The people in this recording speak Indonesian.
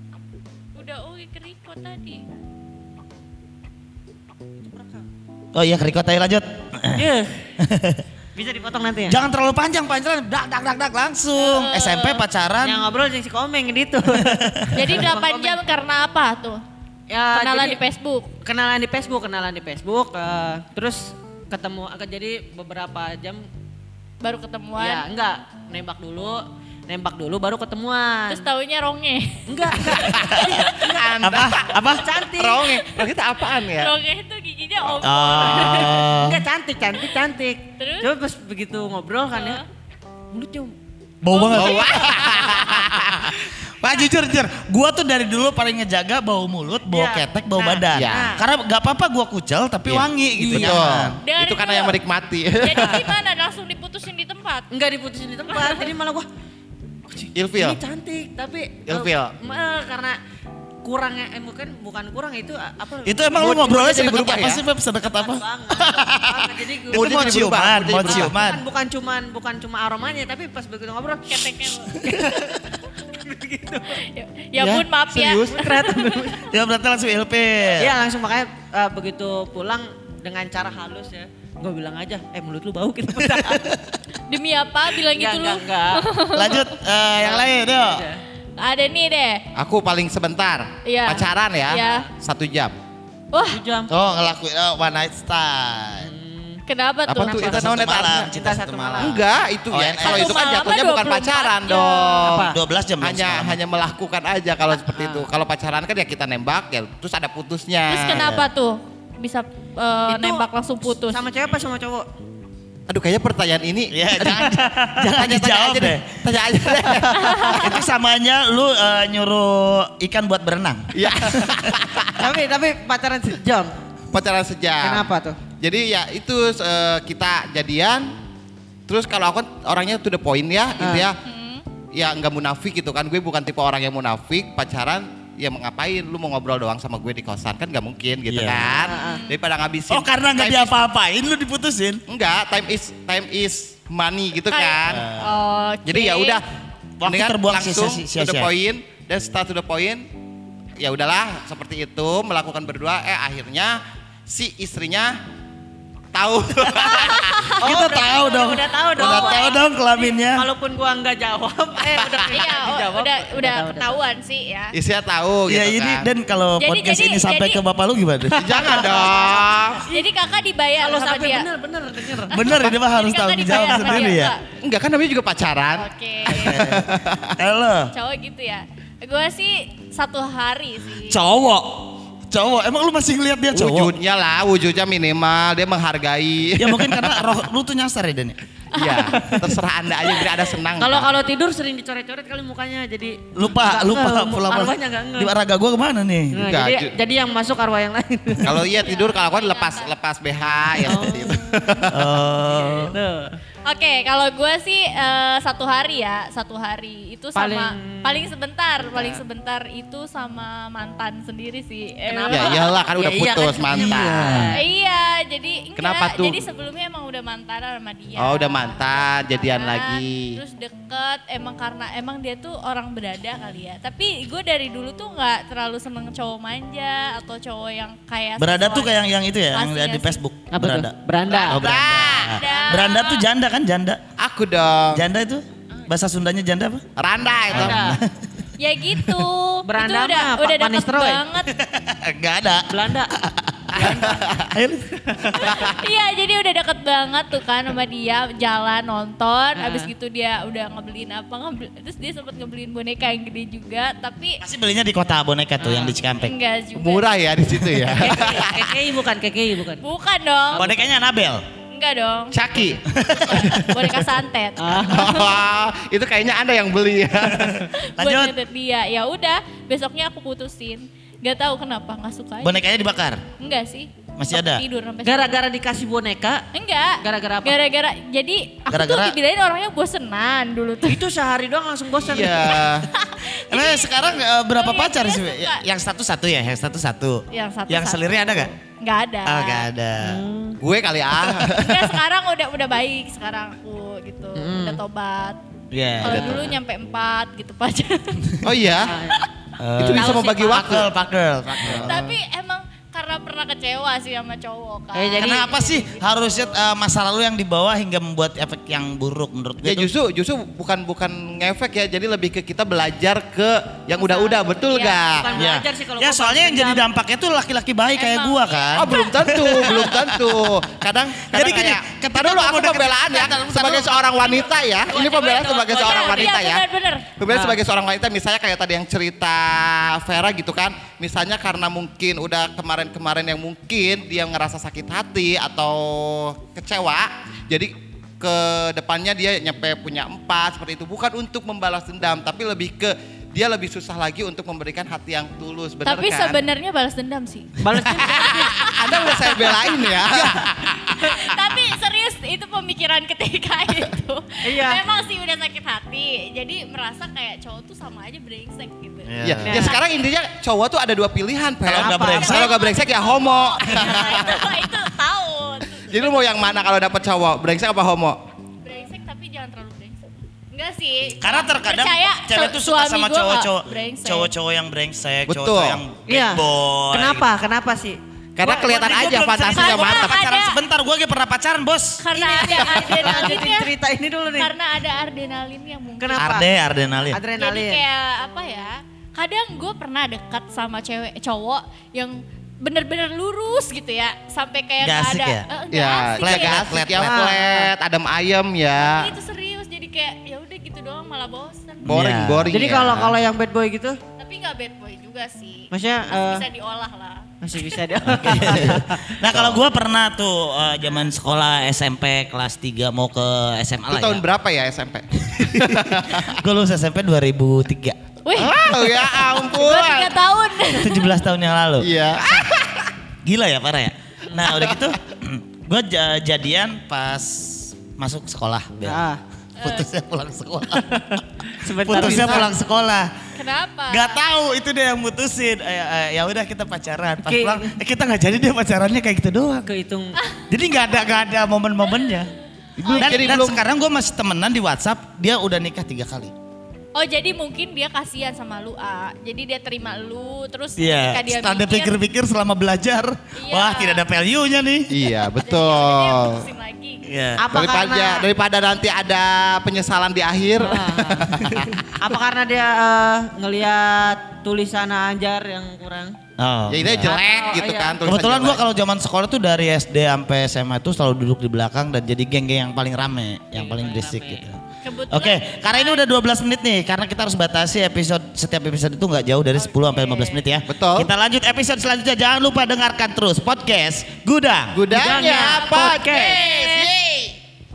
Kerikot tadi. Oh iya, record aja lanjut. Iya. Bisa dipotong nanti ya? Jangan terlalu panjang, panjang. Dak, dak, dak, dak, langsung. SMP pacaran. Yang ngobrol yang si komeng gitu. Jadi 8 jam karena apa tuh? ya, Kenalan jadi- di Facebook. kenalan di Facebook, kenalan di Facebook, eh, terus ketemu jadi beberapa jam Baru ketemuan. ya enggak nembak dulu, nembak dulu baru ketemuan. Terus taunya ronge. enggak. Apa? Apa? cantik. Ronge, Ronge itu apaan ya? ronge itu giginya om. Oh. Enggak cantik, cantik, cantik. Terus? Coba pas begitu ngobrol kan ya. Mulutnya Bau banget. Pak jujur jujur, gua tuh dari dulu paling ngejaga bau mulut, bau Iya. ketek, bau Nah, badan. iya. Karena gak apa-apa gua kucel tapi Iya. wangi gitu. Dari Itu karena yang menikmati. Jadi gimana langsung diputusin di tempat? enggak diputusin di tempat. jadi malah gua Ilfil. Ini cantik tapi eh, Ilfil. eh, karena kurangnya eh bukan bukan kurang itu eh, apa? Itu emang lu ngobrolnya jadi berubah apa ya? sih Beb? Sedekat apa? banget, banget. Jadi gue Itu mau ciuman, mau ciuman. bukan, bukan cuman bukan cuma aromanya tapi pas begitu ngobrol Keteknya gitu. ya, ya pun maaf ya. serius? Ya berarti langsung ilfil. Iya langsung makanya eh, begitu pulang dengan cara halus ya. Gue bilang aja, eh mulut lu bau gitu. Demi apa bilang gitu lu? enggak, enggak. Lanjut eh, yang lain yuk. Ada nih deh. Aku paling sebentar. Iya. Pacaran ya. Iya. Satu jam. Wah, Tujuh jam. Oh ngelakuin oh, one night stand. kenapa Apa tuh? tuh? Cinta Itu satu namanya malam, cinta satu satu malam. Enggak, itu Oh, ya. Kalau satu itu kan jatuhnya bukan 24 pacaran jam. dong. Apa? 12 jam Hanya sekarang. hanya melakukan aja kalau seperti itu. Kalau pacaran kan ya kita nembak ya terus ada putusnya. Terus kenapa tuh bisa eh, Itu nembak langsung putus? Sama cewek apa sama cowok? Aduh kayaknya pertanyaan ini Ya jangan jangan tanya, tanya dijawab aja deh. deh. Tanya aja deh. Itu samanya lu eh, nyuruh ikan buat berenang. Iya. tapi tapi pacaran sejam. pacaran sejam. Kenapa tuh? Jadi ya itu eh, kita jadian. Terus kalau aku orangnya to the point ya, gitu ya. Hmm. Ya nggak munafik gitu kan. Gue bukan tipe orang yang munafik. Pacaran ya mau ngapain? Lu mau ngobrol doang sama gue di kosan kan nggak mungkin gitu Iya. kan. Daripada ngabisin. Oh karena nggak diapa-apain lu diputusin. Enggak, time is time is money gitu kan. Oke. Jadi ya udah Waktu mendingan terbuang langsung sia-sia. to the point dan setelah to the point ya udahlah seperti itu melakukan berdua eh akhirnya si istrinya tahu Kita tahu dong. Udah tahu dong. Udah tahu dong kelaminnya. Kalaupun gua nggak jawab, eh udah Iya, oh, dijawab. udah udah tahu, ketahuan sih ya. istrinya tahu Iya gitu ini kan. dan kalau Jadi- podcast jadi- ini sampai jadi- ke bapak lu gimana? jangan dong Jadi kakak dibayar Kalau sama sampai dia. bener bener denger. Bener ini mah harus dibayar jawab sendiri ya. Enggak kan namanya juga pacaran Oke. Halo. Cowok gitu ya. Gue sih satu hari sih. Cowok. Cowok. Emang lu masih ngeliat dia cowok? wujudnya lah wujudnya minimal dia menghargai Ya mungkin karena roh lu tuh nyasar ya Dan. ya? iya terserah anda aja biar ada senang Kalau kalau tidur sering dicoret-coret kali mukanya jadi Lupa, lupa nge- pulang arwahnya nge. Di raga gua ke mana nih? Nah, jadi, jadi yang masuk arwah yang lain. kalau iya tidur kalau aku kan lepas lepas BH ya seperti itu Oh. Oke, kalau gue sih eh, satu hari ya, satu hari itu sama Paling- paling sebentar, paling sebentar itu sama mantan sendiri sih. Eh, Kenapa? ya iyalah kan udah Ya, iya putus kan. mantan Eh, iya, jadi enggak, Kenapa tuh? jadi sebelumnya emang udah mantan sama dia. Oh, udah mantan, jadian Mantan, lagi. Terus deket, emang karena emang dia tuh orang berada kali ya. Tapi gue dari dulu tuh nggak terlalu seneng cowok manja atau cowok yang kayak Berada tuh kayak yang, yang itu ya, yang di asli. Facebook. Apa beranda. tuh? Beranda. Oh, beranda. Beranda. Beranda tuh janda kan janda. Aku dong. Janda itu bahasa Sundanya janda apa? Randa itu. Ada. Ya gitu. Beranda itu udah mah, Pak udah deket banget. Enggak ada. Belanda. Iya, jadi udah deket banget tuh kan sama dia jalan nonton. Ah. Abis gitu dia udah ngebeliin apa ngebeli, terus dia sempat ngebeliin boneka yang gede juga, tapi Pasti belinya di kota boneka tuh yang di Cikampek. enggak juga. Murah ya di situ ya. KKI bukan, KKI bukan. Bukan dong. Bonekanya Anabel. Enggak dong. Caki. Boneka santet. Ah. itu kayaknya Anda yang beli ya. Lanjut. nyetet dia. Ya udah, besoknya aku putusin. Gak tahu kenapa nggak suka. aja. Bonekanya dibakar. Enggak sih. Masih ada? Tidur sampai Gara-gara dikasih boneka, Enggak. Gara-gara apa? Gara-gara jadi aku Gara-gara- tuh dibilangin orangnya bosenan dulu tuh. itu sehari doang langsung bosan. Iya. Emang sekarang eh, berapa Oh, iya, pacar sih? suka. Ya- Yang satu satu ya, yang satu satu. Yang satu Yang selirnya ada gak? Enggak ada. Ah, gak ada. Gue kali ah. Enggak, sekarang udah udah baik sekarang aku gitu. Udah tobat. Iya. Kalau dulu nyampe empat gitu pacar. Oh iya. Itu bisa membagi waktu. Pakel, pakel, pakel. Tapi emang karena pernah kecewa sih sama cowok kan. Eh, jadi- Kenapa sih harusnya eh, masa lalu yang dibawa hingga membuat efek yang buruk menurut gue? Ya tuh? justru justru bukan bukan ngefek ya, jadi lebih ke kita belajar ke yang udah-udah, betul Iya, gak? bukan Ya, belajar sih kalau ya soalnya yang jadi dampaknya tuh laki-laki baik kayak gua iya. kan. Oh belum tentu, belum tentu. Kadang, kadang Jadi gini, kayak, ketika dulu aku udah pembelaan ya, sebagai seorang wanita ya. Ini pembelaan sebagai Iya, seorang iya, wanita ya. Pembelaan Nah. sebagai seorang wanita, misalnya kayak tadi yang cerita Vera gitu kan. Misalnya karena mungkin udah kemarin-kemarin yang mungkin dia ngerasa sakit hati atau kecewa. Jadi ke depannya dia nyampe punya empat seperti itu. Bukan untuk membalas dendam, tapi lebih ke dia lebih susah lagi untuk memberikan hati yang tulus. Benar Tapi kan? sebenarnya balas dendam sih. Balas dendam. Anda udah saya belain ya. Tapi serius itu pemikiran ketika itu. Iya. Memang sih udah sakit hati. Jadi merasa kayak cowok tuh sama aja brengsek gitu. Iya. Ya, ya sekarang intinya cowok tuh ada dua pilihan. Kalau nggak Apa? brengsek, Kalau nggak brengsek ya homo. Nah, itu, itu tahu. Jadi lu mau yang mana kalau dapet cowok? Brengsek apa homo? Brengsek tapi jangan terlalu brengsek. Enggak sih. Karena terkadang Percaya, cewek tuh suka sama cowok-cowok cowok-cowok yang brengsek, cowok-cowok yang bad Iya. boy. Kenapa? Kenapa sih? Karena Gua- kelihatan gua- aja fantasinya mantap. pacaran Ada. sebentar, gue pernah pacaran bos. Karena ada adrenalinnya. cerita ini dulu nih. Karena ada adrenalinnya mungkin. Kenapa? Arde, Ardenalin. Jadi Adrenalin. kayak apa ya? Kadang gue pernah dekat sama cewek cowok yang bener-bener lurus gitu ya, sampai kayak nggak asik ada. ya? nggak Ya, asik flat, ya. flat, flat, ya flat. flat, adem ayem ya. Itu serius jadi kayak ya udah gitu doang malah bosan. Boring, Iya. boring Jadi ya. kalau kalau yang bad boy gitu nggak bad boy juga sih. Maksudnya, Masih eh, bisa diolah lah. masih bisa dia. nah kalau gue pernah tuh eh, zaman sekolah SMP kelas 3 mau ke SMA Itu lah tahun ya. berapa ya SMP? gue lulus SMP 2003. Wih, oh ya ampun. tahun. 17 tahun yang lalu. Iya. Gila ya parah ya. Nah udah gitu gue jadian pas masuk sekolah. Ah. Putusnya pulang sekolah. Sebentar Putusnya bisa. pulang sekolah. Kenapa? Gak tahu itu dia yang mutusin. Eh, eh, ya udah kita pacaran. Pas Oke. pulang eh, kita nggak jadi dia pacarannya kayak gitu doang. Kehitung Jadi nggak ada nggak ada momen-momennya. Dan, jadi dan belum- sekarang gue masih temenan di WhatsApp. Dia udah nikah tiga kali. Oh jadi mungkin dia kasihan sama lu A. Jadi dia terima lu terus Iya. ketika dia Setelah dia mikir, pikir-pikir selama belajar, Iya. wah tidak ada value-nya nih. Iya, jadi betul. Iya. apa daripada karena daripada nanti ada penyesalan di akhir. Ah. apa karena dia eh, ngelihat tulisan Anjar yang kurang? Oh, ya ini enggak. jelek Oh, gitu iya. kan. tulisan Kebetulan gua kalau zaman sekolah tuh dari SD sampai SMA itu selalu duduk di belakang dan jadi geng-geng yang paling rame, yang paling berisik rame. gitu. Kebetulan Oke, karena ini udah 12 menit nih, karena kita harus batasi episode setiap episode itu nggak jauh dari 10 sampai 15 menit ya. Betul. Kita lanjut episode selanjutnya. Jangan lupa dengarkan terus podcast Gudang. Gudangnya podcast.